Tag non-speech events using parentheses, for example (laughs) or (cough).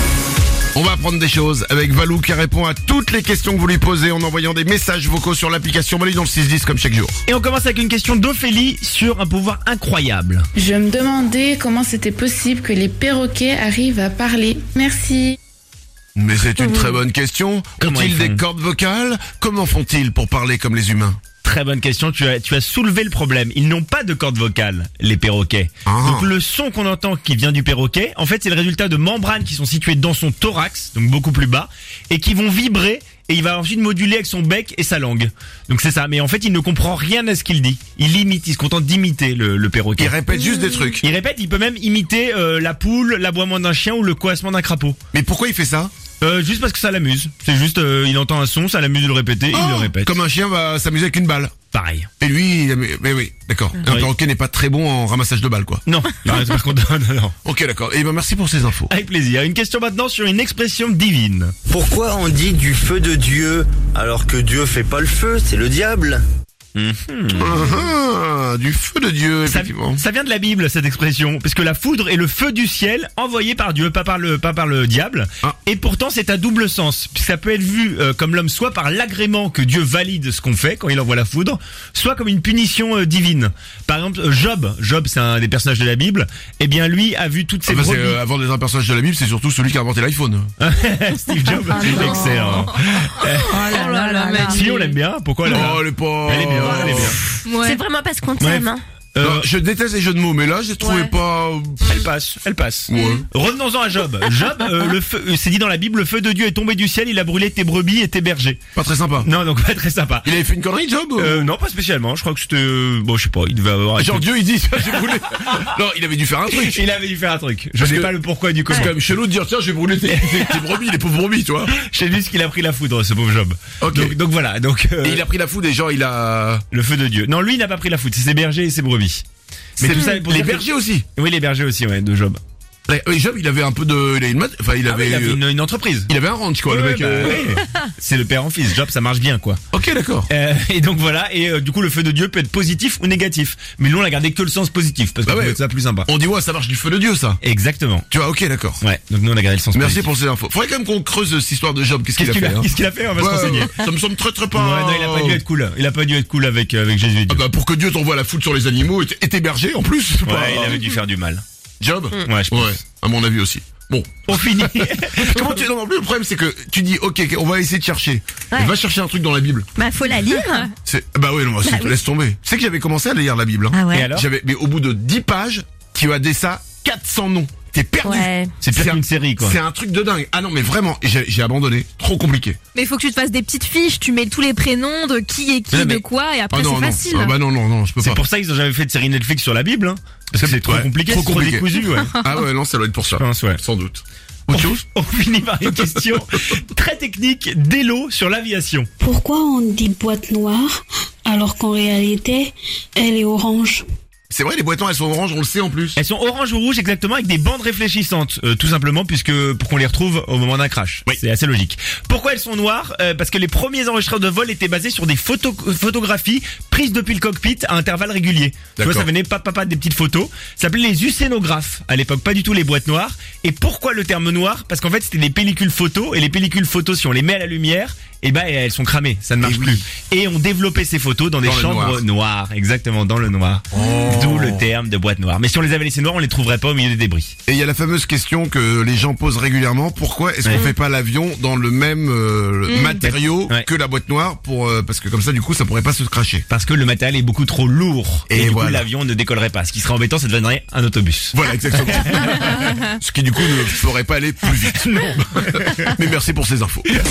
on va apprendre des choses avec Valou qui répond à toutes les questions que vous lui posez en envoyant des messages vocaux sur l'application Manu dans le 610 comme chaque jour. Et on commence avec une question d'Ophélie sur un pouvoir incroyable. Je me demandais comment c'était possible que les perroquets arrivent à parler. Merci. Mais c'est une très bonne question. Comment Ont-ils ils font des cordes vocales Comment font-ils pour parler comme les humains Très bonne question, tu as, tu as soulevé le problème. Ils n'ont pas de corde vocale, les perroquets. Ah. Donc le son qu'on entend qui vient du perroquet, en fait c'est le résultat de membranes qui sont situées dans son thorax, donc beaucoup plus bas, et qui vont vibrer, et il va ensuite moduler avec son bec et sa langue. Donc c'est ça, mais en fait il ne comprend rien à ce qu'il dit. Il imite, il se contente d'imiter le, le perroquet. Ils répètent juste des trucs. Il répète, il peut même imiter euh, la poule, l'aboiement d'un chien ou le coassement d'un crapaud. Mais pourquoi il fait ça Euh, juste parce que ça l'amuse. C'est juste, euh, il entend un son, ça l'amuse de le répéter, il le répète. Comme un chien va s'amuser avec une balle. Oh Pareil. Et lui, il aime- mais Ah. oui, d'accord. Un Oui. perroquet n'est pas très bon en ramassage de balles, quoi. Non, (laughs) non, c'est par contre, non, non, non. Ok, d'accord. Et ben merci pour ces infos. Avec plaisir. Une question maintenant sur une expression divine. Pourquoi on dit du feu de Dieu alors que Dieu fait pas le feu, c'est le diable Ah, ah, du feu de Dieu, Ça, effectivement. ça vient de la Bible, cette expression, parce que la foudre est le feu du ciel envoyé par Dieu, pas par le, pas par le diable. Ah. Et pourtant, c'est à double sens. puisque Ça peut être vu euh, comme l'homme soit par l'agrément que Dieu valide ce qu'on fait quand il envoie la foudre, soit comme une punition euh, divine. Par exemple, euh, Job, Job, c'est un des personnages de la Bible. Eh bien, lui a vu toutes ses Ah bah, c'est, brebis. euh, avant d'être un personnage de la Bible, c'est surtout celui qui a inventé l'iPhone. (laughs) Steve Jobs, excellent. Si on l'aime bien, pourquoi la- Oh, elle est pas. Elle est bien, elle est bien. C'est vraiment parce qu'on Bref. t'aime. hein. Euh, Non, je déteste les jeux de mots, mais là, j'ai trouvé Ouais. pas. Elle passe, elle passe. Ouais. Revenons-en à Job. Job, euh, le feu, euh, c'est dit dans la Bible, le feu de Dieu est tombé du ciel, il a brûlé tes brebis et tes bergers. Pas très sympa. Non, donc pas très sympa. Il avait fait une connerie, Job ou- Euh, non, pas spécialement. Je crois que c'était, euh, bon, je sais pas, il devait avoir. Genre Dieu, il dit, je vais (laughs) brûler. non, il avait dû faire un truc. Il avait dû faire un truc. Je Parce sais que- pas le pourquoi du comment. C'est quand même chelou de dire, tiens, je vais brûler tes, tes- tes brebis, les pauvres brebis, tu vois. (laughs) Je sais juste qu'il a pris la foudre, ce pauvre Job. Ok. Donc, donc voilà. Donc euh, Et il a pris la foudre et genre, il a... le feu de Dieu. Non, lui, il n'a pas pris la foudre. C'est ses bergers et ses brebis. Mais C'est- tout ça pour les dire que- bergers aussi. Oui, les bergers aussi, ouais, de Job. Ouais, et Job, il avait un peu de... Il avait une mat- Enfin, il Ah oui, avait... il avait euh, une, une entreprise. Il avait un ranch, quoi, le Ouais, mec. bah, euh, ouais. (laughs) C'est le père en fils. Job, ça marche bien, quoi. Ok, d'accord. Euh, et donc voilà, et euh, du coup le feu de Dieu peut être positif ou négatif. Mais nous on l'a gardé que le sens positif, parce que Bah ouais. c'est ça plus sympa. On dit, ouais, ça marche du feu de Dieu, ça. Exactement. Tu vois, ok, d'accord. Ouais, donc nous on a gardé le sens Merci positif. pour ces infos. Faudrait quand même qu'on creuse cette histoire de Job. Qu'est-ce qu'il Qu'est-ce a qu'il fait a, hein qu'est-ce qu'il a fait On va Ouais, se renseigner. Ça me semble très très pas... Ouais, non, il a pas dû être cool. Il a pas dû être cool avec, euh, avec Jésus et Dieu. Ah bah, pour que Dieu t'envoie la foudre sur les animaux et t- et tes bergers, en plus. c'est pas- Ouais, il avait dû faire du (laughs) mal. Job Ouais, je pense. Ouais, à mon avis aussi. (laughs) Bon, On finit. Comment tu non, non, le problème c'est que tu dis ok on va essayer de chercher. Ouais. Va chercher un truc dans la Bible. Bah faut la lire. (laughs) C'est ah bah oui non, c'est- laisse tomber. Tu sais que j'avais commencé à lire la Bible. hein. Ah ouais. Et alors J'avais mais au bout de 10 pages, tu as dès ça 400 noms. T'es perdu. Ouais. C'est pire un- qu'une série quoi. C'est un truc de dingue. Ah non mais vraiment, j'ai j'ai abandonné. Trop compliqué. Mais faut que tu te fasses des petites fiches, tu mets tous les prénoms de qui est qui, Mais- de quoi, et Ah après non non. c'est facile. Ah bah non non non, je peux C'est pas. pour ça qu'ils ont jamais fait de série Netflix sur la Bible, hein. Parce que C'est- c'est trop ouais, compliqué, trop c'est trop compliqué. décousu, (laughs) ouais. Je Ah ouais non, ça doit être pour ça. pense, ouais. Sans doute. On, Autre chose on finit par (laughs) une question très technique d'Elo sur l'aviation. Pourquoi on dit boîte noire alors qu'en réalité, elle est orange C'est vrai les boîtes noires elles sont oranges, on le sait en plus. Elles sont orange ou rouge exactement avec des bandes réfléchissantes, euh, tout simplement puisque pour qu'on les retrouve au moment d'un crash. C'est assez logique. Pourquoi elles sont noires Euh, Parce que les premiers enregistreurs de vol étaient basés sur des photo- euh, photographies prises depuis le cockpit à intervalles réguliers. Tu vois, D'accord. ça venait pas papa des petites photos. Ça s'appelait les usénographes à l'époque, pas du tout les boîtes noires. Et pourquoi le terme noir Parce qu'en fait c'était des pellicules photos et les pellicules photos si on les met à la lumière, eh ben elles sont cramées, ça ne marche Eh oui. plus. Et on développait ces photos dans des Dans le chambres noir. Oh. noires, exactement dans le noir. D'où le terme de boîte noire. Mais si on les avait laissées noires, on les trouverait pas au milieu des débris. Et il y a la fameuse question que les gens posent régulièrement pourquoi est-ce qu'on fait pas l'avion dans le même euh, matériau Mm. Ouais. que la boîte noire pour euh, parce que comme ça du coup ça pourrait pas se cracher. Parce que le matériel est beaucoup trop lourd. Et Et, du voilà. coup, l'avion ne décollerait pas. Ce qui serait embêtant, ça deviendrait un autobus. Voilà (laughs) exactement. Ce qui du coup ne ferait pas aller plus vite. (laughs) Mais merci pour ces infos.